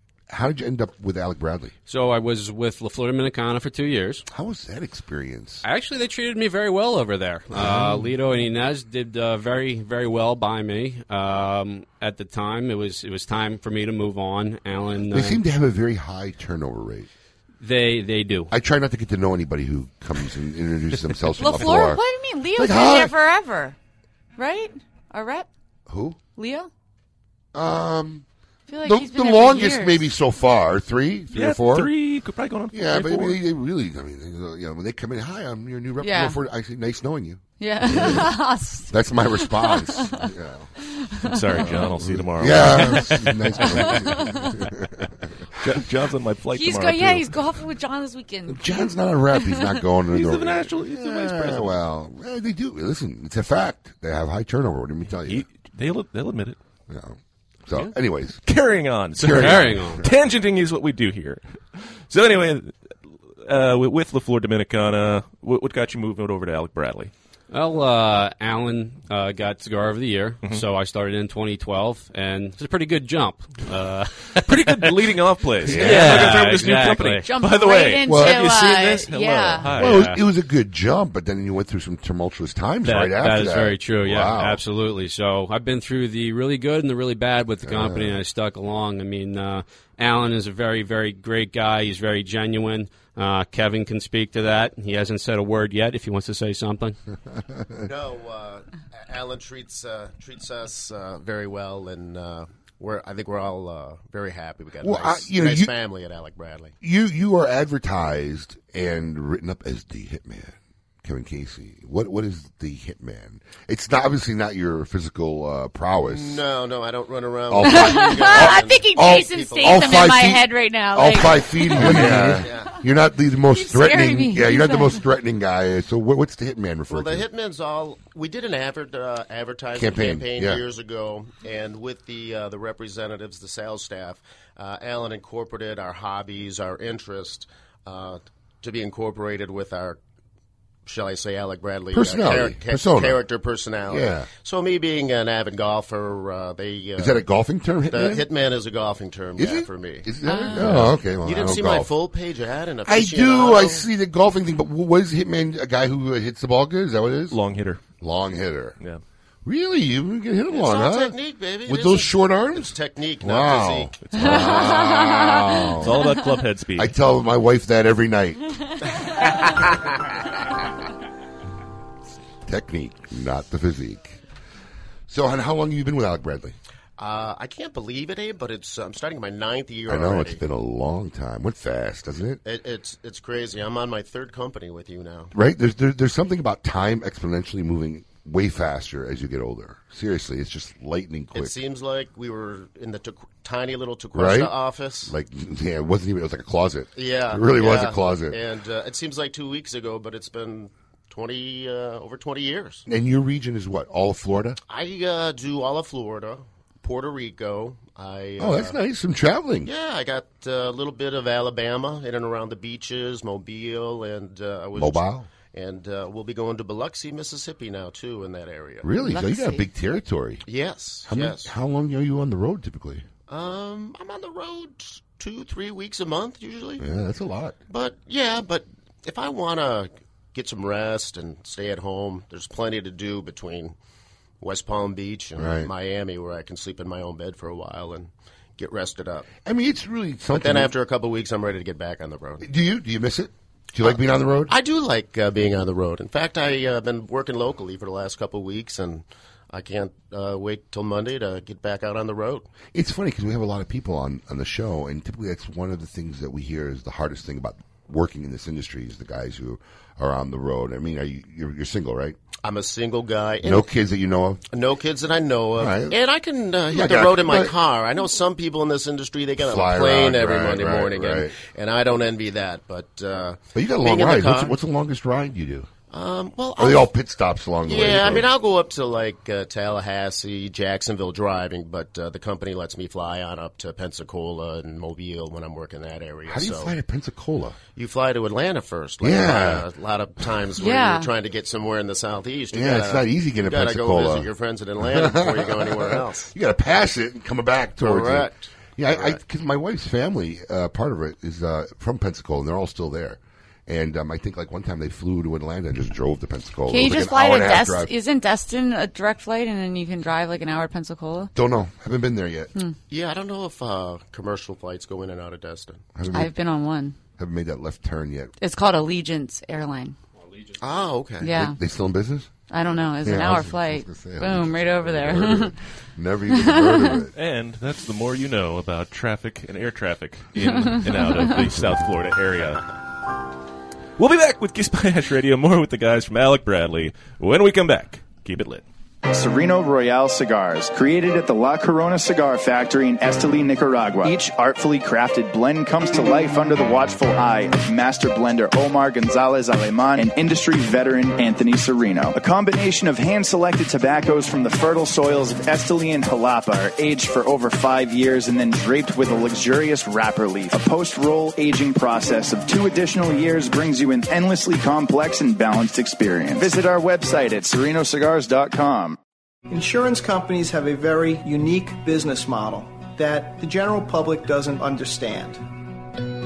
how did you end up with Alec Bradley? So I was with La Florida Minicana for two years. How was that experience? Oh. Actually, they treated me very well over there. Uh, Lito and Inez did uh, very, very well by me. Um, at the time, it was it was time for me to move on. Alan, They uh, seem to have a very high turnover rate. they they do. I try not to get to know anybody who comes and introduces themselves from La the floor. Flor, what do you mean? Leo's Like, been hi. there forever, right? Our rep, Who? Leo. Um, I feel like the he's been the there for longest years. maybe so far three, three Yeah, or four, three, could probably go on for Yeah, three, but four. They, they really, I mean, they- you know, when they come in, hi, I'm your new rep. Yeah. Yeah. I say, nice knowing you. Yeah. That's my response. yeah. I'm sorry, John. I'll see you tomorrow. Yeah, nice knowing you. Jo- John's on my flight He's tomorrow. going. Yeah, too. he's golfing with John this weekend. John's not a rep. He's not going to He's the the national- he's the vice Yeah, president. Well, eh, they do. Listen, it's a fact. They have high turnover. Let me tell you. they'll, they'll admit it. Yeah. So, anyways, carrying on, so Carrying Carrying on. on. Tangenting is what we do here. So anyway, uh, with, with La Flor Dominicana, what, what got you moving over to Alec Bradley? Well, uh, Alan uh, got cigar of the year, Mm-hmm. so I started in 2012, and it's a pretty good jump. Uh, pretty good leading off place. Yeah, Looking for this new exactly. company. Jumped By the way, right well, have you seen into, uh, this? Hello. yeah. Hi. well, it was, Yeah. it was a good jump, but then you went through some tumultuous times That- right after that that. is very true. Yeah, Wow. absolutely. So I've been through the really good and the really bad with the company, and I stuck along. I mean, uh, Alan is a very, very great guy. He's very genuine. Uh, Kevin can speak to that. He hasn't said a word yet. If he wants to say something, no, uh, A- Alan treats uh, treats us uh, very well, and uh, we're I think we're all uh, very happy. We got a Well, nice, I- you know, nice you- family at Alec Bradley. You you are advertised and written up as the hitman, Kevin Casey. What what is the hitman? It's not obviously not your physical uh, prowess. No, no, I don't run around. All with five- you guys I'm and thinking all Jason people. Statham All in five my feet- head right now. All like- five feet. of you, yeah. You're not the most scaring threatening. me. Yeah, you're not the He's most threatening guy. So what, what's the hitman referred Well, the to? Hitman's all. We did an advert, uh, advertising Campaign, campaign, yeah. years ago, and with the uh, the representatives, the sales staff, uh, Alan incorporated our hobbies, our interest, uh, to be incorporated with our. Shall I say Alec Bradley? uh, Personality, persona. character, personality. Yeah. So me being an avid golfer, uh, they uh, Is that a golfing term, hitman? The hitman is a golfing term. Is yeah, it? for me. Is Uh, that it? Oh, okay. Well, I you didn't don't see my golf. full page ad in I do. I Aficionado? see the golfing thing, but wh- what is hitman? A guy who uh, hits the ball good? Is that what it is? Long hitter. Long hitter. Yeah. Really? You get hit a It's long, all huh? technique, baby. It With is those a- short arms? It's technique, not wow. physique. wow. It's all about club head speed. I tell my wife that every night. technique, not the physique. So, and how long have you been with Alec Bradley? Uh, I can't believe it, Abe, but it's I'm starting my ninth year. I know already. it's been a long time. Went fast, doesn't it? It, it's it's crazy. I'm on my third company with you now. Right? There's there, there's something about time exponentially moving way faster as you get older. Seriously, it's just lightning quick. It seems like we were in the Tequ- tiny little Tequesta right? office. Like yeah, it wasn't even. It was like a closet. yeah, it really was a yeah. closet. And uh, it seems like two weeks ago, but it's been twenty uh, over twenty years. And your region is what? All of Florida? I uh, do all of Florida, Puerto Rico. I Oh, that's uh, nice. Some traveling. Yeah, I got uh, a little bit of Alabama in and around the beaches, Mobile, and uh, I was Mobile? and uh, we'll be going to Biloxi, Mississippi now too in that area. Really? So you got a big territory. Yes, How many, yes. How long are you on the road typically? Um, I'm on the road two, three weeks a month usually. Yeah, that's a lot. But yeah, but if I want to get some rest and stay at home, there's plenty to do between West Palm Beach and Right. Miami, where I can sleep in my own bed for a while and get rested up. I mean, it's really But something- then after a couple weeks, I'm ready to get back on the road. Do you do you miss it? Do you like being on the road? I do like uh, being on the road. In fact, I've uh, been working locally for the last couple of weeks, and I can't uh, wait till Monday to get back out on the road. It's funny because we have a lot of people on on the show, and typically that's one of the things that we hear is the hardest thing about working in this industry is the guys who are on the road. I mean, are you you're, you're single, right? I'm a single guy. and- No kids that you know of. No kids that I know of. All right. And I can uh, hit Yeah, the yeah, road in my right. car. I know some people in this industry, they get on Fly a plane around, every right, Monday right, morning, right. And, and I don't envy that. But, uh, But you got a long being in the ride. What's, car- what's the longest ride you do? um, well, Are they I'll- all pit stops along the way? yeah, I so- mean, I'll go up to like uh, Tallahassee, Jacksonville driving, but uh, the company lets me fly on up to Pensacola and Mobile when I'm working that area. How do you so fly to Pensacola? you fly to Atlanta first. Yeah. a lot of, a lot of times when Yeah. you're trying to get somewhere in the southeast. You Yeah, gotta, it's not easy getting you to gotta go Pensacola. visit your friends in Atlanta before you go anywhere else. You got to pass it and come back towards Correct. it. Yeah, because I, 'cause my wife's family, uh, part of it is uh, from Pensacola, and they're all still there. And um, I think like one time they flew to Atlanta and just drove to Pensacola. Can It you was like just an fly hour to and a half Destin? drive. Isn't Destin a direct flight, and then you can drive like an hour to Pensacola? Don't know. Haven't been there yet. Hmm. Yeah, I don't know if uh, commercial flights go in and out of Destin. Haven't I've been on one. Haven't made that left turn yet. It's called Allegiance Airline. Oh, okay. Yeah. They, they still in business? I don't know. It's an Yeah, I hour was- flight. I was gonna say, Boom, right over heard there. of Never even heard of it. And that's the more you know about traffic and air traffic in and out of the South Florida area. We'll be back with Kiss by Ash Radio, more with the guys from Alec Bradley when we come back. Keep it lit. Sereno Royale cigars, created at the La Corona Cigar Factory in Esteli, Nicaragua. Each artfully crafted blend comes to life under the watchful eye of master blender Omar Gonzalez Aleman and industry veteran Anthony Sereno. A combination of hand selected tobaccos from the fertile soils of Esteli and Jalapa are aged for over five years and then draped with a luxurious wrapper leaf. A post roll aging process of two additional years brings you an endlessly complex and balanced experience. Visit our website at serenocigars.com. Insurance companies have a very unique business model that the general public doesn't understand.